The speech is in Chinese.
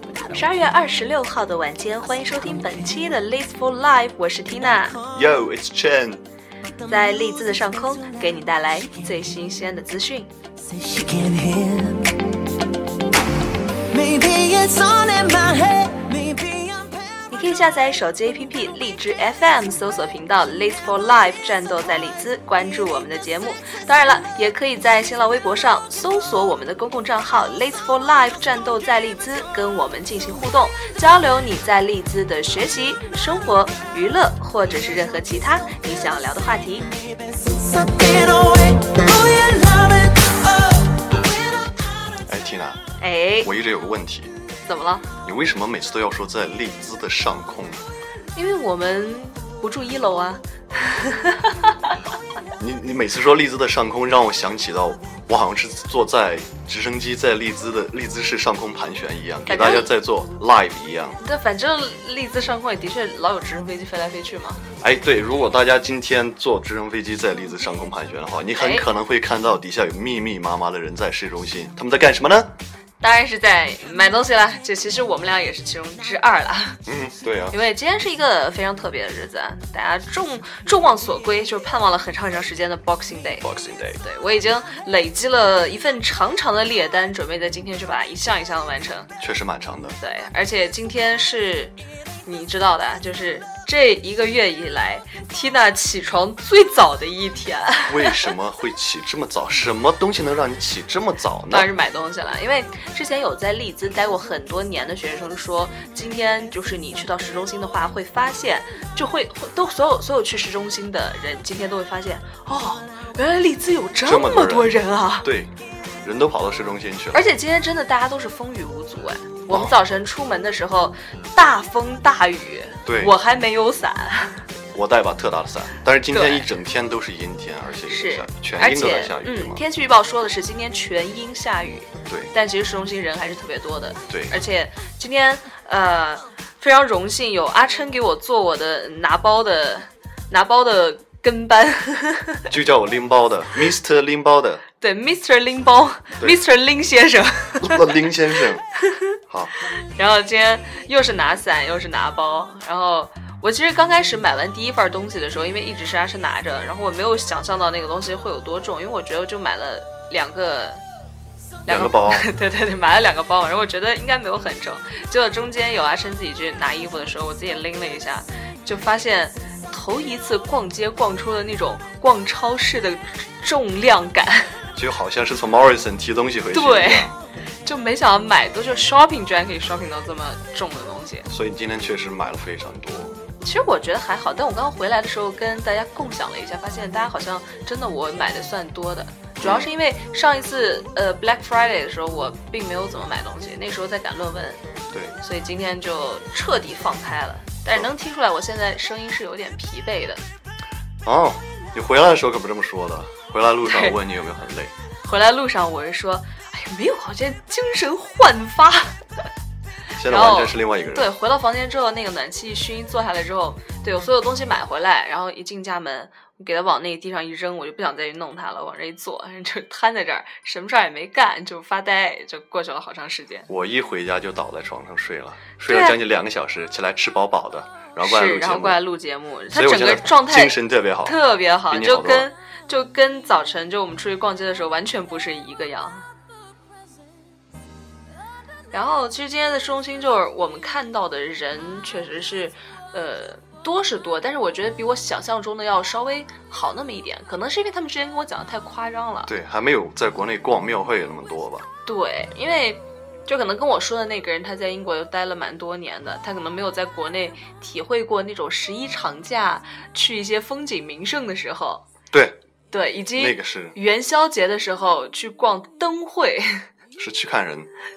十二月二十六号的晚间，欢迎收听本期的 List for Life，我是 Tina， Yo, it's Chen. 在利兹的上空给你带来最新鲜的资讯。 Say she can't hear. Maybe it's on in my head. Maybe I'm 你可以下载手机 APP 荔枝 FM，搜索频道 List for Life 战斗在荔枝，关注我们的节目。当然了，也可以在新浪微博上搜索我们的公共账号 List for Life 战斗在荔枝，跟我们进行互动，交流你在荔枝的学习、生活、娱乐，或者是任何其他你想要聊的话题。 something away. Oh, you love it. Oh, when I'm out of 哎，Tina，哎，我一直有个问题，怎么了？你为什么每次都要说在利兹的上空？因为我们不住一楼啊。你你每次说利兹的上空，让我想起到我好像是坐在直升机在利兹的利兹市上空盘旋一样，给感觉大家在做 live 一样。那反正利兹上空也的确老有直升飞机飞来飞去嘛。哎，对，如果大家今天坐直升飞机在利兹上空盘旋的话，你很哎可能会看到底下有密密麻麻的人在市中心，他们在干什么呢？当然是在买东西啦，这其实我们俩也是其中之二啦。嗯，对啊因，为今天是一个非常特别的日子，啊，大家众众望所归，就是盼望了很长很长时间的 Boxing Day。 Boxing Day。对我已经累积了一份长长的列单，准备在今天去把它一项一项的完成。确实蛮长的，对，而且今天是你知道的啊，就是这一个月以来 Tina 起床最早的一天。啊为什么会起这么早？什么东西能让你起这么早呢当？然是买东西了，因为之前有在利兹待过很多年的学生说，今天就是你去到市中心的话，会发现就会会都所有所有去市中心的人，今天都会发现哦，原来利兹有这这么多么人多人啊！对，人都跑到市中心去了而。且今天真的大家都是风雨无阻哎，我们哦早晨出门的时候大风大雨，对我还没有伞，我带把特大的伞，但是今天对一整天都是阴天，而且有是下雨，，而全英都在且下雨，对嗯，吗？天气预报说的是今天全阴下雨，对但其实市中心人还是特别多的，对而且今天呃非常荣幸有阿琛给我做我的拿包的拿包的跟班， 就叫我拎包的 Mr. 拎包的对，Mr. 拎包对，Mr. 拎先生。拎先生。好，然后今天又是拿伞又是拿包，然后我其实刚开始买完第一份东西的时候，因为一直是阿是拿着，然后我没有想象到那个东西会有多重，因为我觉得就买了两个。两个包对对对，买了两个包，然后我觉得应该没有很重，结果中间有啊阿琛自己去拿衣服的时候，我自己拎了一下，就发现头一次逛街逛出了那种逛超市的重量感。 就好像是从 Morrison 提东西回去一对样。就没想到买多，就 shopping 居然可以 shopping 到这么重的东西。所以今天确实买了非常多。其实我觉得还好，但我刚刚回来的时候跟大家共享了一下，发现大家好像真的我买的算多的，主要是因为上一次呃 Black Friday 的时候我并没有怎么买东西，那时候在赶论文，对，所以今天就彻底放开了。但是能听出来我现在声音是有点疲惫的。哦，你回来的时候可不这么说的。回来路上对我问你有没有很累，回来路上我是说，哎呀没有，好像精神焕发。现在完全是另外一个人。哦对，回到房间之后，那个暖气熏坐下来之后，对我所有东西买回来，然后一进家门，我给它往那个地上一扔，我就不想再去弄它了，往这一坐， 就瘫在这儿，什么事儿也没干，就发呆，就过去了好长时间。我一回家就倒在床上睡了，对睡啊了将近两个小时，起来吃饱饱的，然后过来是，录然后节过来目，录节目，他所以我整现个在状态精神特别好。特别好，比你就好多跟就跟早晨就我们出去逛街的时候完全不是一个样。然后其实今天的市中心就是我们看到的人确实是，呃，多是多，但是我觉得比我想象中的要稍微好那么一点，可能是因为他们之前跟我讲的太夸张了。对，还没有在国内逛庙会那么多吧？对，因为就可能跟我说的那个人，他在英国又待了蛮多年的，他可能没有在国内体会过那种十一长假去一些风景名胜的时候，对，对，以及那个是元宵节的时候去逛灯会， 是去看人，